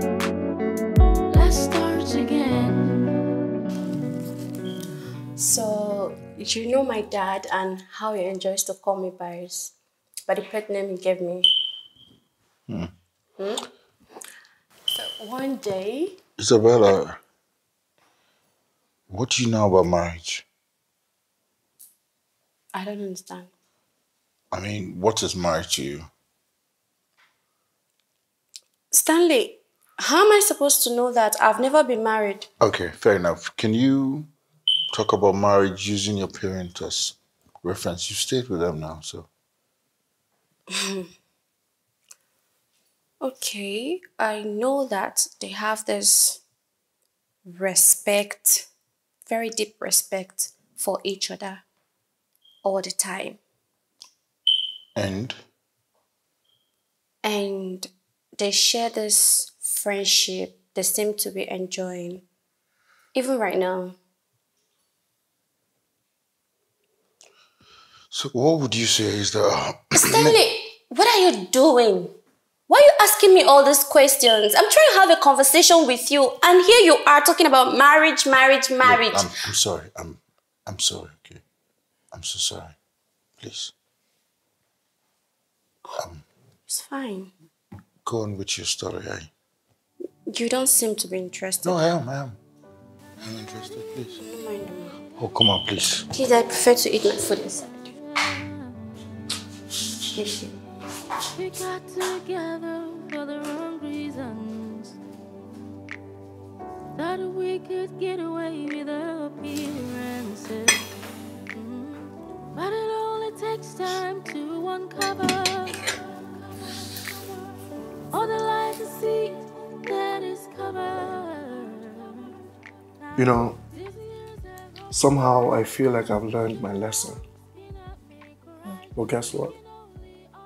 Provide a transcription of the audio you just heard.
My dad and how he enjoys to call me by his by the pet name he gave me. Hmm. So one day, Isabella, what do you know about marriage? I don't understand. I mean, what is marriage to you? Stanley, how am I supposed to know that? I've never been married. Okay, fair enough. Can you talk about marriage using your parents as reference? You stayed with them now, so. Okay, I know that they have this respect, very deep respect for each other all the time. And And they share this friendship they seem to be enjoying. Even right now. So, what would you say is the Stanley, what are you doing? Why are you asking me all these questions? I'm trying to have a conversation with you, and here you are talking about marriage, marriage, marriage. I'm, I'm sorry. I'm I'm sorry. Okay, I'm so sorry. Please, um, it's fine. go on with your story. I You don't seem to be interested. no, I am. I am. I'm interested. Please. Mind me. Oh, come on, please. Please, I prefer to eat my food inside. You. We got together for the wrong reasons. Thought we could get away with appearances. Mm. But it only takes time to uncover all the lies to see that is covered. You know, somehow I feel like I've learned my lesson. Well, guess what?